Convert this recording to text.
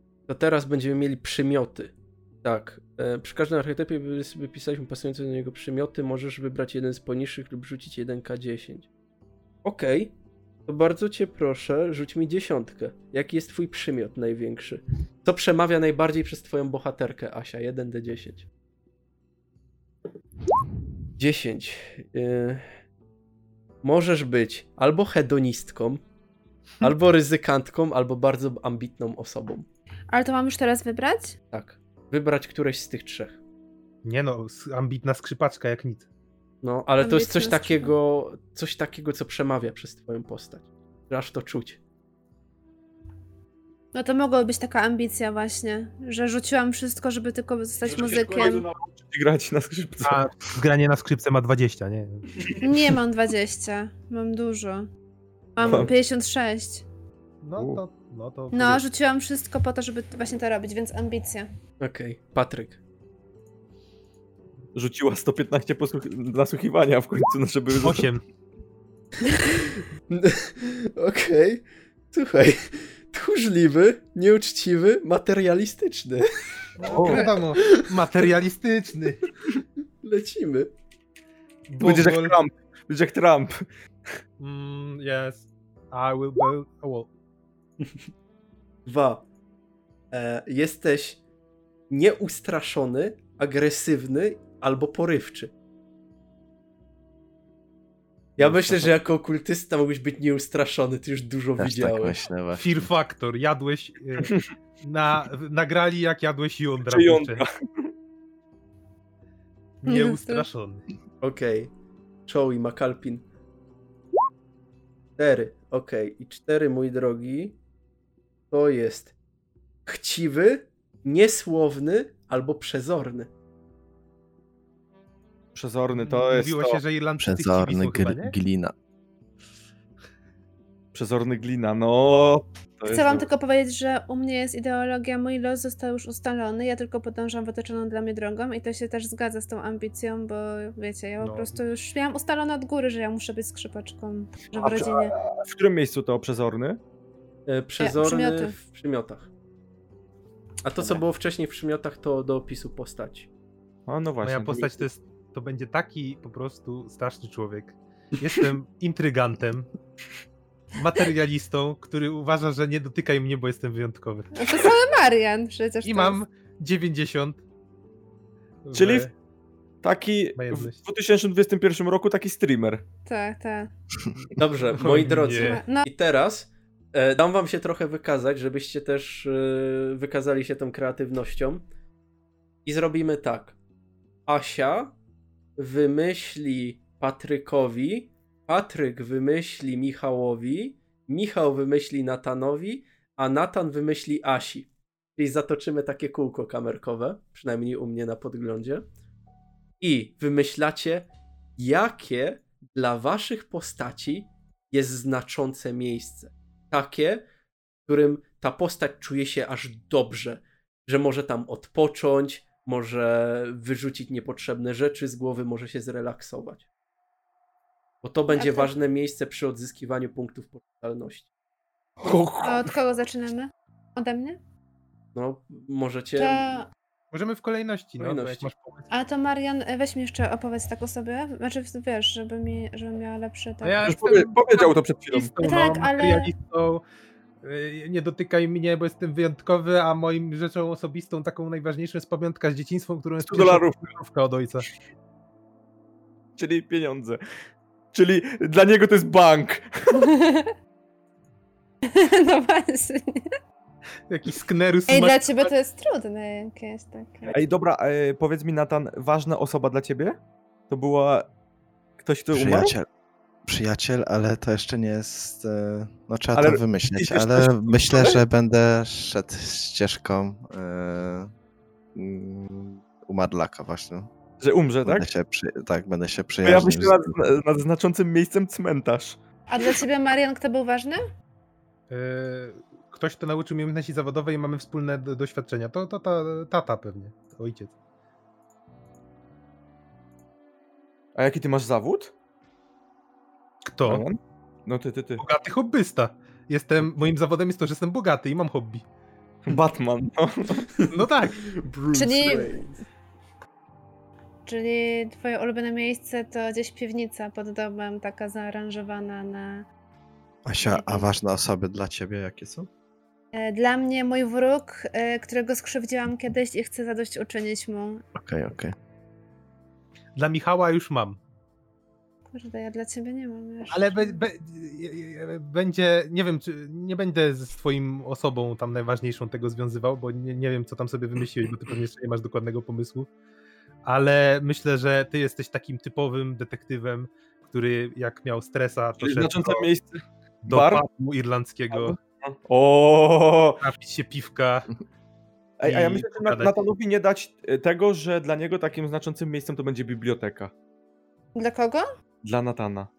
To teraz będziemy mieli przymioty. Tak. E, przy każdym archetypie wy- wypisaliśmy pasujące do niego przymioty. Możesz wybrać jeden z poniższych lub rzucić 1K10. Okej. To bardzo cię proszę, rzuć mi dziesiątkę. Jaki jest twój przymiot największy? Co przemawia najbardziej przez twoją bohaterkę, Asia? 1D10. 10. E, możesz być albo hedonistką, Albo ryzykantką, albo bardzo ambitną osobą. Ale to mam już teraz wybrać? Tak. Wybrać któreś z tych trzech. Nie no, s- ambitna skrzypaczka jak nic. No, ale to jest Ambitna coś skrzypa. takiego, coś takiego, co przemawia przez twoją postać. Aż to czuć. No to mogła być taka ambicja właśnie, że rzuciłam wszystko, żeby tylko zostać muzykiem. I grać na skrzypce. A granie na skrzypce ma 20, nie? Nie mam 20, mam dużo. Mam. Mam 56. No to, no to... No, rzuciłam wszystko po to, żeby właśnie to robić, więc ambicja. Okej, Patryk. Rzuciła 115 posłuch- nasłuchiwania w końcu, no żeby... 8. Okej. Słuchaj. Tchórzliwy, nieuczciwy, materialistyczny. O, wiadomo, materialistyczny. Lecimy. tak Będziesz jak Trump. Będziesz jak Trump. Mm, yes. I will go... oh, O, Dwa. E, jesteś nieustraszony, agresywny albo porywczy. Ja myślę, że jako okultysta mógłbyś być nieustraszony, ty już dużo Też tak widziałeś. myślę właśnie. Fear Factor, jadłeś... y, Na, w- nagrali jak jadłeś jądra. Czy jądra. kurczę. Nieustraszony. Okej. Joey McAlpin. Cztery. Okej. I cztery, mój drogi, to jest chciwy, niesłowny albo przezorny. Przezorny to jest Mówiło to. się, że Irlandczycy Przezorny kibicu chyba, gr- nie? glina. Przezorny glina, no. To jest Chcę wam dobre. tylko powiedzieć, że u mnie jest ideologia, mój los został już ustalony, ja tylko podążam wytyczoną dla mnie drogą i to się też zgadza z tą ambicją, bo wiecie, ja po No. prostu już miałam ustalone od góry, że ja muszę być skrzypaczką, że w A, czy- rodzinie. W którym miejscu to przezorny? E, Przezorny przymioty. w przymiotach. A to, co było wcześniej w przymiotach, to do opisu postaci. A no właśnie. Moja postać to jest, to będzie taki po prostu straszny człowiek. Jestem intrygantem, materialistą, który uważa, że nie dotykaj mnie, bo jestem wyjątkowy. No to cały Marian przecież. I to mam jest. 90. Czyli w... Taki Ma w jedność. 2021 roku taki streamer. Tak, tak. Dobrze, O moi nie. drodzy. No, I teraz e, dam wam się trochę wykazać, żebyście też e, wykazali się tą kreatywnością. I zrobimy tak. Asia wymyśli Patrykowi, Patryk wymyśli Michałowi, Michał wymyśli Natanowi, a Natan wymyśli Asi. Czyli zatoczymy takie kółko kamerkowe, przynajmniej u mnie na podglądzie. I wymyślacie, jakie dla waszych postaci jest znaczące miejsce. Takie, w którym ta postać czuje się aż dobrze, że może tam odpocząć, może wyrzucić niepotrzebne rzeczy z głowy, może się zrelaksować. Bo to będzie to- ważne miejsce przy odzyskiwaniu punktów poczytalności. A od kogo zaczynamy? Ode mnie? No, możecie. To, Możemy w kolejności, no, bo jak Kolejności. masz pomysł. a to Marian, e, weź mi jeszcze opowiedz tak o sobie. Znaczy, wiesz, żeby mi, żebym miała lepsze... Tak. No ja- Już powie, powiedział to przed chwilą. Listą, Tak, no, ale- materialistą. y, Nie dotykaj mnie, bo jestem wyjątkowy, a moim rzeczą osobistą, taką najważniejszą jest pamiątka z dzieciństwa, którą jest 100 dolarów, pierwsza od ojca. czyli pieniądze. Czyli dla niego to jest bank. tak. no właśnie. Jakiś sknerus. Ej, ma- dla ciebie to jest trudne jakieś takie. Ej, dobra, e, powiedz mi, Natan, ważna osoba dla ciebie? To była ktoś, kto umarł? Przyjaciel. Przyjaciel, ale to jeszcze nie jest. e, No trzeba Ale to wymyśleć, idziesz ale też- myślę, że będę szedł ścieżką e, mm, umarlaka właśnie. Że umrze, tak? Będę się przy, tak, będę się To Ja przyjaźnił. myślę nad, nad znaczącym miejscem cmentarz. A dla ciebie, Marian, kto był ważny? Y, Ktoś, kto nauczył mnie umiejętności zawodowej i mamy wspólne d- doświadczenia. To, to ta, tata pewnie, ojciec. A jaki ty masz zawód? Kto? Roman? No ty, ty, ty. Bogaty hobbysta. Jestem, moim zawodem jest to, że jestem bogaty i mam hobby. Batman. No. No tak, Bruce Czyli- Wayne. Czyli twoje ulubione miejsce to gdzieś piwnica pod domem, taka zaaranżowana na... Asia, a ważne osoby dla ciebie jakie są? E, Dla mnie mój wróg, e, którego skrzywdziłam kiedyś i chcę zadośćuczynić mu. Okej, okej. dla Michała już mam. Kurde, ja dla ciebie nie mam jeszcze. Ale be, be, je- je- będzie, nie wiem, czy nie będę z twoim osobą tam najważniejszą tego związywał, bo nie, nie wiem, co tam sobie wymyśliłeś, bo ty pewnie jeszcze nie masz dokładnego pomysłu. Ale myślę, że ty jesteś takim typowym detektywem, który jak miał stresa, to Czyli szedł znaczące do, miejsce. do bar? pubu irlandzkiego, O! trafić się piwka. Mhm. Ej, a ja I myślę, że pogadać. Natanowi nie dać e, tego, że dla niego takim znaczącym miejscem to będzie biblioteka. Dla kogo? Dla Natana.